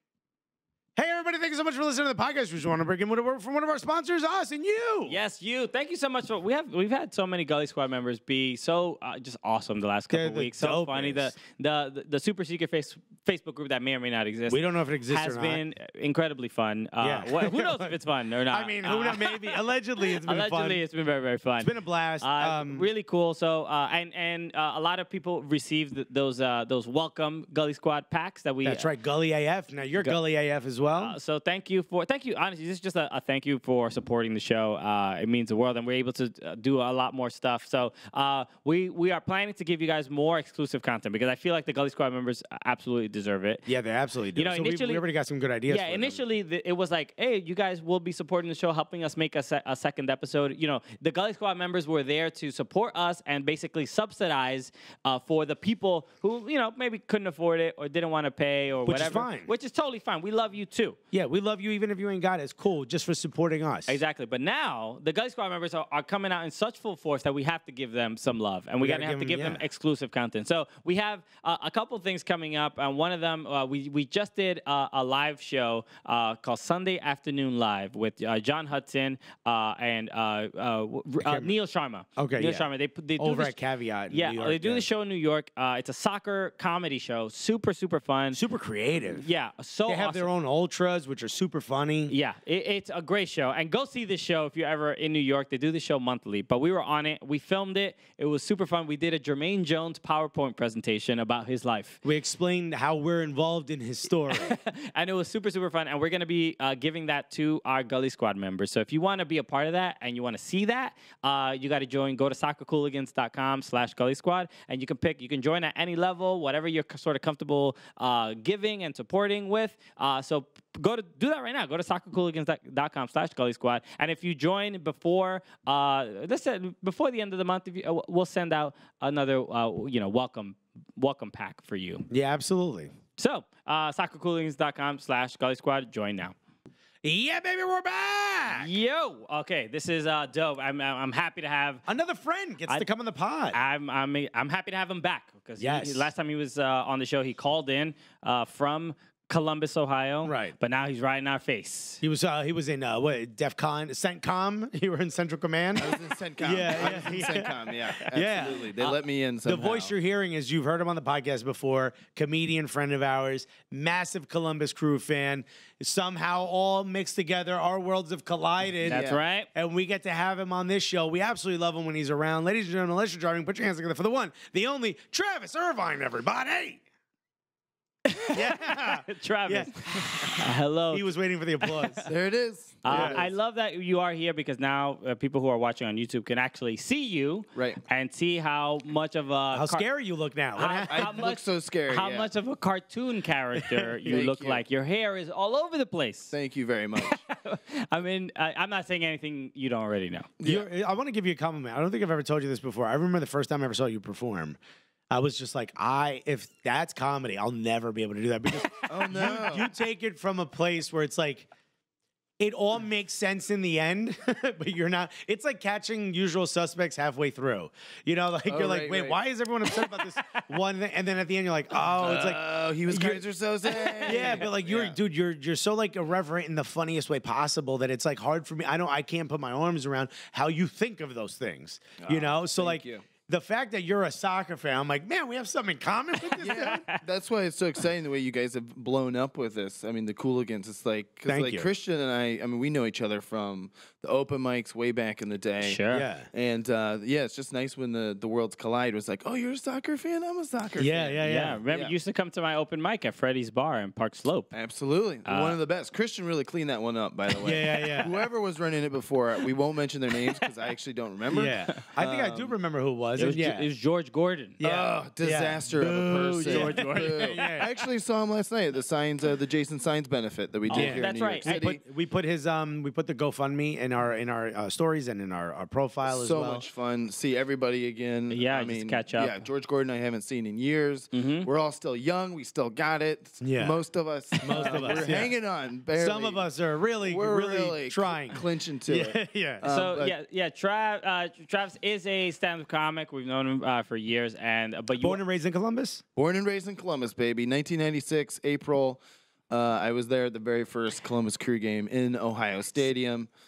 Hey, everybody, thank you so much for listening to the podcast. We just want to bring in one of our- from one of our sponsors, us and you. Yes, you. Thank you so much for we have we've had so many Gully Squad members be so uh, just awesome the last couple the weeks. So funny. The, the the the super secret face, Facebook group that may or may not exist. We don't know if it exists has or not. been incredibly fun. Uh, Yeah. wh- who knows if it's fun or not? I mean, who Uh, knows? Maybe allegedly it's been fun. Allegedly, fun. it's been very, very fun. It's been a blast. Uh, Um, really cool. So, uh, and and uh, a lot of people received those uh, those welcome Gully Squad packs that we. That's right, Gully AF. Now you're Gully AF as well. Uh, so thank you for thank you honestly this is just a, a thank you for supporting the show uh, it means the world and we're able to uh, do a lot more stuff so uh, we we are planning to give you guys more exclusive content because I feel like the Gully Squad members absolutely deserve it yeah, they absolutely do. you know, so we- we, already got some good ideas. yeah, initially th- it was like, hey, you guys will be supporting the show, helping us make a, se- a second episode. You know, the Gully Squad members were there to support us and basically subsidize uh, for the people who, you know, maybe couldn't afford it or didn't want to pay or Which is whatever. fine. Which is totally fine. We love you too. Yeah, we love you even if you ain't got it. It's cool just for supporting us. Exactly. But now the Gully Squad members are, are coming out in such full force that we have to give them some love and we, We gotta, gotta have to give them- them exclusive content. So we have uh, a couple things coming up. And one of them, uh, we, we just did uh, a live show uh, called Sunday Afternoon Live with uh, John Hudson uh, and uh, uh, uh, Neil Sharma. Okay, Neil yeah. Sharma. They, they do Over at Caveat. in Yeah, New York, they do yeah. the show in New York. Uh, it's a soccer comedy show. Super, super fun. Super creative. yeah, so They have awesome. their own ultras, which are super funny. Yeah, it, it's a great show. And go see this show if you're ever in New York. They do the show monthly, but we were on it. We filmed it. It was super fun. We did a Jermaine Jones PowerPoint presentation about his life. We explained how we're involved in his story. and it was super, super fun. And we're going to be uh, giving that to our Gully Squad members. So if you want to be a part of that and you want to see that, uh, you got to join. Go to soccercooligans.com slash Gully Squad. And you can pick, you can join at any level, whatever you're sort of comfortable uh, giving and supporting with. Uh, so go to do that right now. Go to soccercooligans.com slash Gully Squad. And if you join before, uh, let's say before the end of the month, if you, uh, we'll send out another, uh, you know, welcome welcome pack for you. yeah, absolutely. So, uh, soccercooligans.com slash Gully Squad. Join now. Yeah, baby, we're back. Yo, okay, this is uh, dope. I'm, I'm I'm happy to have. Another friend gets I- to come on the pod. I'm I'm I'm happy to have him back because Yes. last time he was uh, on the show, he called in uh, from Columbus, Ohio. Right. But now he's right in our face. he was uh, he was in uh, what DefCon, CENTCOM. You were in Central Command. I was in CENTCOM. Yeah, I yeah, in yeah. CENTCOM, yeah. Yeah. Absolutely. They Uh, let me in The voice you're hearing is you've heard him on the podcast before, comedian friend of ours, massive Columbus Crew fan. Somehow all mixed together, our worlds have collided. That's Yeah. right. And we get to have him on this show. We absolutely love him when he's around. Ladies and gentlemen, unless you're driving, put your hands together for the one, the only Travis Irvine, everybody. Yeah. Travis. Uh, hello. He was waiting for the applause. There it is. Uh, There it I love that you are here because now uh, people who are watching on YouTube can actually see you, Right. and see how much of a How car- scary you look now. How, happened? how I look much, so scary, How yeah. much of a cartoon character you look you. like? Your hair is all over the place. Thank you very much. I mean, I, I'm not saying anything you don't already know. You're- I want to give you a compliment. I don't think I've ever told you this before. I remember the first time I ever saw you perform. I was just like, I if that's comedy, I'll never be able to do that because oh, no. you take it from a place where it's like it all makes sense in the end, but you're not. It's like catching usual suspects halfway through. You know, like Oh, you're like, wait, right. why is everyone upset about this one thing? And then at the end, you're like, oh, it's like. oh, he was Keyser Söze. Yeah, but like you're, Yeah. dude, you're you're so like irreverent in the funniest way possible that it's like hard for me. I don't, I can't put my arms around how you think of those things. you ah, know, so like you. The fact that you're a soccer fan, I'm like, man, we have something in common with this. Yeah, dude. that's why it's so exciting the way you guys have blown up with this. I mean, the Cooligans. It's like because Thank like you. Christian and I. I mean, we know each other from the open mics way back in the day. Sure. Yeah. And uh, yeah, it's just nice when the the worlds collide. It was like, oh, you're a soccer fan. I'm a soccer Yeah, fan. yeah, Yeah, yeah. remember Yeah. you used to come to my open mic at Freddy's Bar in Park Slope. Absolutely, Uh, one of the best. Christian really cleaned that one up, by the way. Yeah, yeah, yeah. Whoever was running it before, we won't mention their names because I actually don't remember. Yeah, I think I do remember who it was. It was, yeah, it was George Gordon. Yeah. Oh, disaster of a person. George Gordon. Yeah. I actually saw him last night at the signs, uh, the Jason Signs benefit that we did Oh, here that's in New right. York we City. put, we put his um we put the GoFundMe in our in our uh, stories and in our, our profile as so well. much fun. See everybody again. Yeah, I just mean, catch up. Yeah, George Gordon I haven't seen in years. We're all still young. We still got it. Yeah. most of us. Most of us, We're yeah. hanging on. Barely. Some of us are really We're really, really trying. clinching to yeah, it. yeah. Um, so yeah, yeah. Trav, uh, Travis is a stand-up comic. We've known him uh, for years, and uh, but you Born and raised in Columbus. Born and raised in Columbus, baby. 1996, April. Uh, I was there at the very first Columbus Crew game in Ohio Stadium.